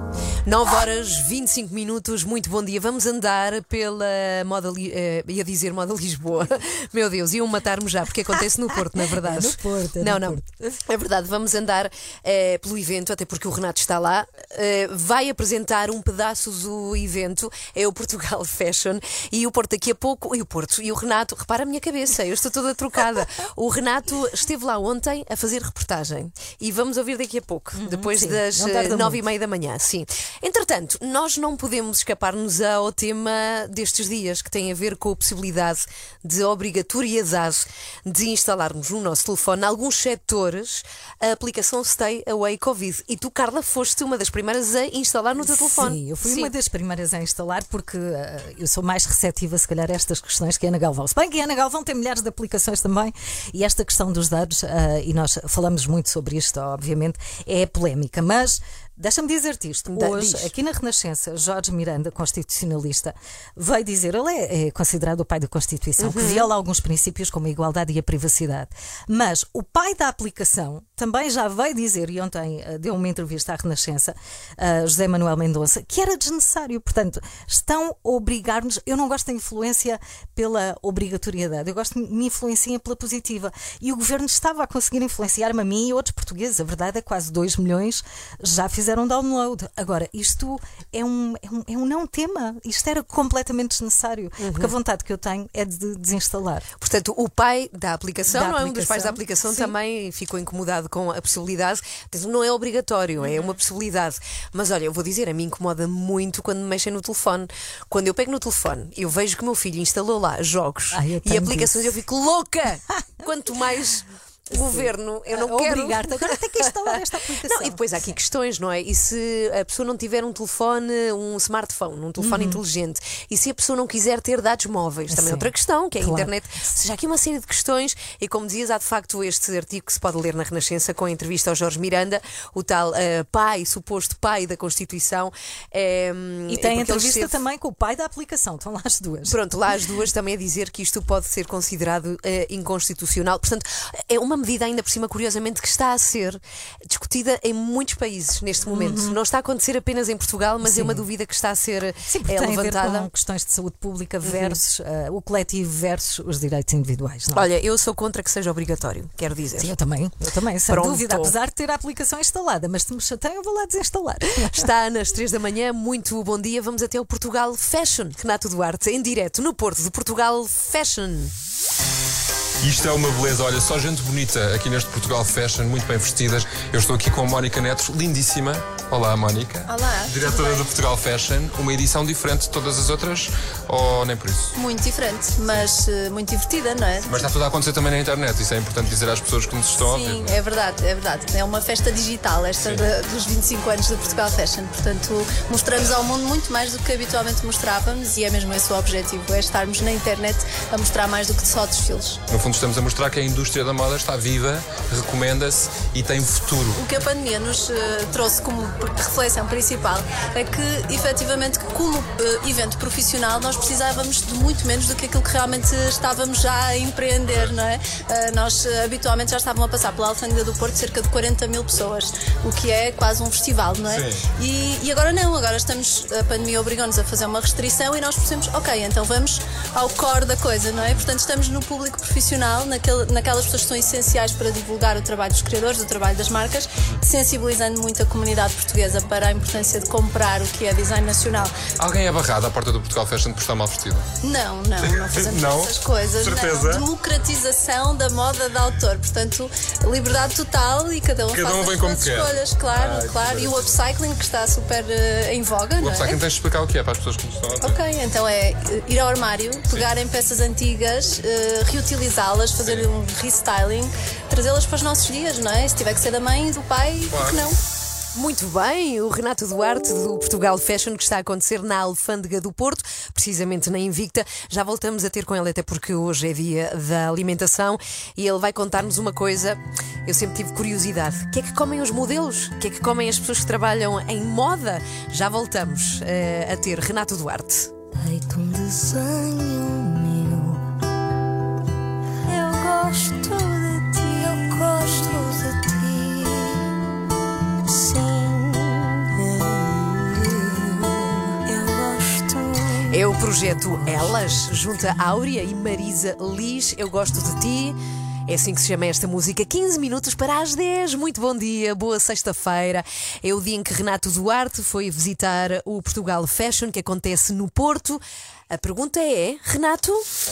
9 horas 25 minutos, muito bom dia. Vamos andar pela moda. Li- eh, ia dizer moda Lisboa. Meu Deus, iam matar-me já, porque acontece no Porto, na verdade. No Porto, é não, no não. Porto. É verdade, vamos andar eh, pelo evento, até porque o Renato está lá. Eh, vai apresentar um pedaço do evento, é o Portugal Fashion. E o Porto daqui a pouco. E o Porto e o Renato, repara a minha cabeça, eu estou toda trocada. O Renato esteve lá ontem a fazer reportagem. E vamos ouvir daqui a pouco, depois Uhum, sim, das não tarda eh, nove e meia da manhã, sim. Entretanto, nós não podemos escapar-nos ao tema destes dias, que tem a ver com a possibilidade de obrigatoriedade de instalarmos no nosso telefone, em alguns setores, a aplicação Stay Away Covid. E tu, Carla, foste uma das primeiras a instalar no teu telefone. Sim, eu fui Sim. uma das primeiras a instalar porque eh, eu sou mais receptiva, se calhar, a estas questões que a Ana Galvão. Se bem que a Ana Galvão tem milhares de aplicações também e esta questão dos dados, eh, e nós falamos muito sobre isto, obviamente, é polémica, mas Deixa-me dizer-te isto. Hoje, diz. aqui na Renascença, Jorge Miranda, constitucionalista, veio dizer, ele é, é considerado o pai da Constituição, que Uhum. viola alguns princípios como a igualdade e a privacidade. Mas o pai da aplicação também já veio dizer, e ontem eh, deu uma entrevista à Renascença, a José Manuel Mendonça, que era desnecessário. Portanto, estão a obrigar-nos. Eu não gosto da influência pela obrigatoriedade, eu gosto que me influenciem pela positiva. E o governo estava a conseguir influenciar-me a mim e outros portugueses. A verdade é que quase 2 milhões já fizeram download. Agora, isto é um, é um, é um não tema. Isto era completamente desnecessário. Porque a vontade que eu tenho é de desinstalar. Portanto, o pai da aplicação, Da não é um dos pais da aplicação, aplicação, sim. também ficou incomodado com a possibilidade. Portanto, não é obrigatório, é Uhum. uma possibilidade. Mas olha, eu vou dizer, a mim incomoda muito quando me mexem no telefone. Quando eu pego no telefone, eu vejo que o meu filho instalou lá jogos Ai, e aplicações, eu fico louca! Quanto mais. Governo, eu não A quero. obrigar-te. Agora tem que instalar esta aplicação. Não, e depois há aqui questões, não é? E se a pessoa não tiver um telefone, um smartphone, um telefone Uhum. inteligente, e se a pessoa não quiser ter dados móveis, também é outra questão, que é a Claro. internet. Ou seja, há aqui uma série de questões, e como dizias, há de facto este artigo que se pode ler na Renascença com a entrevista ao Jorge Miranda, o tal eh, pai, suposto pai da Constituição. eh, E é tem ele entrevista esteve- também com o pai da aplicação. Estão lá as duas. Pronto, lá as duas também a dizer que isto pode ser considerado eh, inconstitucional. Portanto, é uma medida ainda por cima, curiosamente, que está a ser discutida em muitos países neste momento. Não está a acontecer apenas em Portugal, mas é Sim. uma dúvida que está a ser Sim, a ver levantada. Uhum. com questões de saúde pública versus eh, o coletivo versus os direitos individuais. Não é? Olha, eu sou contra que seja obrigatório, quero dizer. Sim, eu também, eu também, sem Pronto. dúvida, apesar de ter a aplicação instalada, mas se me chateiam, eu vou lá desinstalar. Está nas 3 da manhã, muito bom dia. Vamos até o Portugal Fashion, Renato Duarte, em direto no Porto do Portugal Fashion. Isto é uma beleza, olha, só gente bonita aqui neste Portugal Fashion, muito bem vestidas. Eu estou aqui com a Mónica Neto, lindíssima. Olá, Mónica. Olá, Diretora do Portugal Fashion, uma edição diferente de todas as outras, ou nem por isso? Muito diferente, mas eh, muito divertida, não é? Mas está tudo a acontecer também na internet, isso é importante dizer às pessoas que nos estão a Sim, ouvir. é verdade, é verdade. É uma festa digital, esta Sim. da- dos 25 anos do Portugal Fashion. Portanto, mostramos ao mundo muito mais do que habitualmente mostrávamos e é mesmo esse o objetivo, é estarmos na internet a mostrar mais do que só desfiles. No fundo, estamos a mostrar que a indústria da moda está viva, recomenda-se e tem futuro. O que a pandemia nos eh, trouxe como reflexão principal é que, efetivamente, como eh, evento profissional, nós precisávamos de muito menos do que aquilo que realmente estávamos já a empreender, não é? Eh, nós habitualmente já estavam a passar pela Alfândega do Porto cerca de 40 mil pessoas, o que é quase um festival, não é? Sim. E, e agora não, agora estamos, a pandemia obrigou-nos a fazer uma restrição e nós percebemos, ok, então vamos ao core da coisa, não é? Portanto, estamos no público profissional, naquele, naquelas pessoas que são essenciais para divulgar o trabalho dos criadores, o trabalho das marcas, sensibilizando muito a comunidade portuguesa para a importância de comprar o que é design nacional. Alguém é barrado à porta do Portugal Fashion por estar mal vestido? Não, não, não fazemos Não? essas coisas. Certeza? Não. Democratização da moda de autor. Portanto, liberdade total e cada um Cada faz um as suas quer. escolhas, claro, Ai, claro. E o upcycling que está super eh, em voga, O não upcycling é? tens de explicar o que é para as pessoas que nos estão a ouvir. Ok, então é eh, ir ao armário, pegarem peças antigas, eh, reutilizá-las, fazer um restyling, trazê-las para os nossos dias, não é? Se tiver que ser da mãe, do pai, por que não? Muito bem, o Renato Duarte do Portugal Fashion que está a acontecer na Alfândega do Porto, precisamente na Invicta. Já voltamos a ter com ele, até porque hoje é dia da alimentação e ele vai contar-nos uma coisa. Eu sempre tive curiosidade: o que é que comem os modelos? O que é que comem as pessoas que trabalham em moda? Já voltamos eh, a ter Renato Duarte. Feito É o projeto Elas, junto a Áurea e Marisa Liz. Eu gosto de ti. É assim que se chama esta música. 15 minutos para as 10. Muito bom dia, boa sexta-feira. É o dia em que Renato Duarte foi visitar o Portugal Fashion, que acontece no Porto. A pergunta é: Renato?